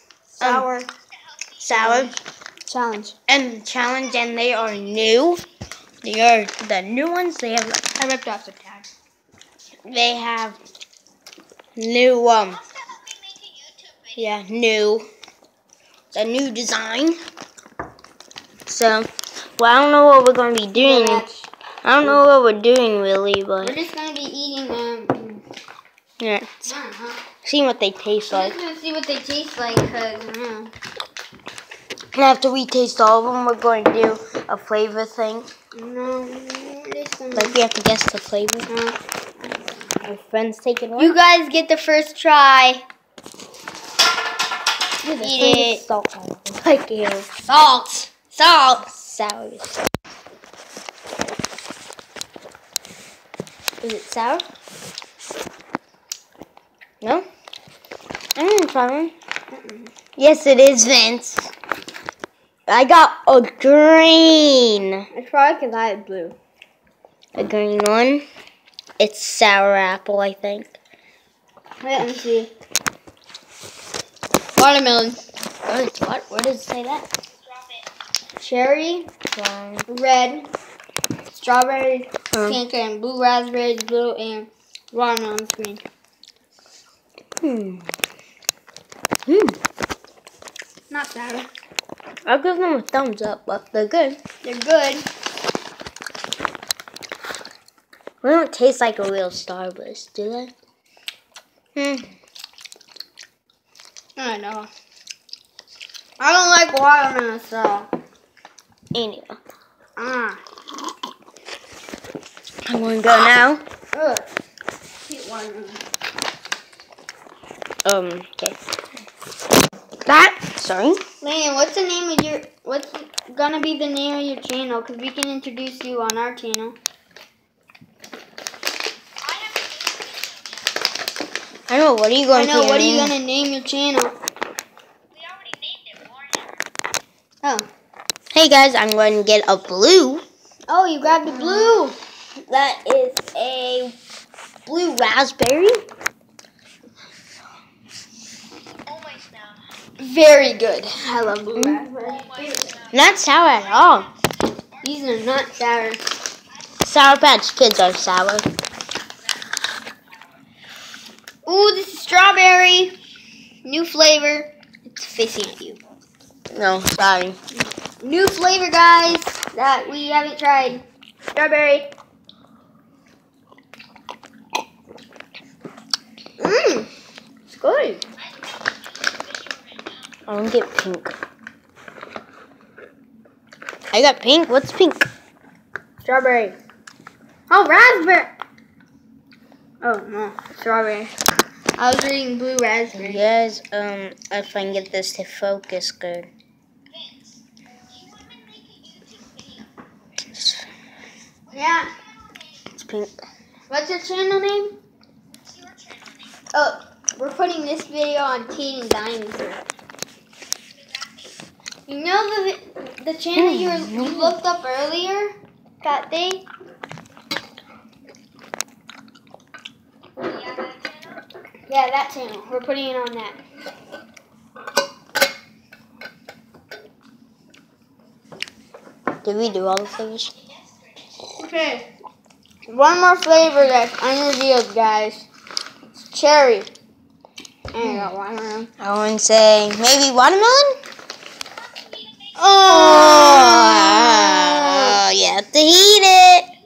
Sour sour challenge. and challenge, and they are new. They are the new ones. They have I ripped off the tag. they have new um yeah new the new design. So, well, I don't know what we're going to be doing. I don't know what we're doing really, but We're just gonna be eating um. yeah, don't seeing what they taste We're like. just gonna see what they taste like, cause I. And after we taste all of them, we're going to do a flavor thing. No. Like we have to guess the flavor. No. Our friends taking one. You guys get the first try. Eat it. Salt. Like you. Salt. Salt. Sour. Is it sour? No? I didn't try one. Yes, it is, Vince. I got a green. It's probably because I had blue. A green one. It's sour apple, I think. Wait, let me see. Watermelon. Oh, it's what? Where does it say that? Cherry. Red. Strawberry. um, Pink and blue raspberries. Blue and watermelon green. hmm. Hmm. Not bad. I'll give them a thumbs up, but they're good. They're good. They don't taste like a real Starburst, do they? Hmm. I know. I don't like watermelon so. Anyway, Ah. I'm gonna go now. Ugh. Um, okay. That, sorry. Man, what's the name of your? What's gonna be the name of your channel? Cause we can introduce you on our channel. I don't know, what are you going to know. What are you gonna name your channel? Oh. Hey guys, I'm going to get a blue. Oh, you grabbed a blue. That is a blue raspberry. Very good. I love blue mm-hmm. raspberry. Not sour at all. These are not sour. Sour Patch Kids are sour. Ooh, this is strawberry. New flavor. It's facing at you. No, sorry. New flavor, guys, that we haven't tried. Strawberry. Mmm. It's good. I don't get pink. I got pink. What's pink? Strawberry. Oh, raspberry. Oh, no. Strawberry. I was reading blue raspberry. Yes, um, if I can get this to focus good. Yeah. it's pink. What's your channel name? Oh, we're putting this video on Teen Dinosaur. You know the the channel hmm. you, were, you looked up earlier? That thing? Yeah, that channel. We're putting it on that. Did we do all the flavors? Okay. One more flavor that's unrevealed, guys. Cherry. Mm. And I got watermelon. I would say maybe watermelon? Oh! Oh, you have to heat it.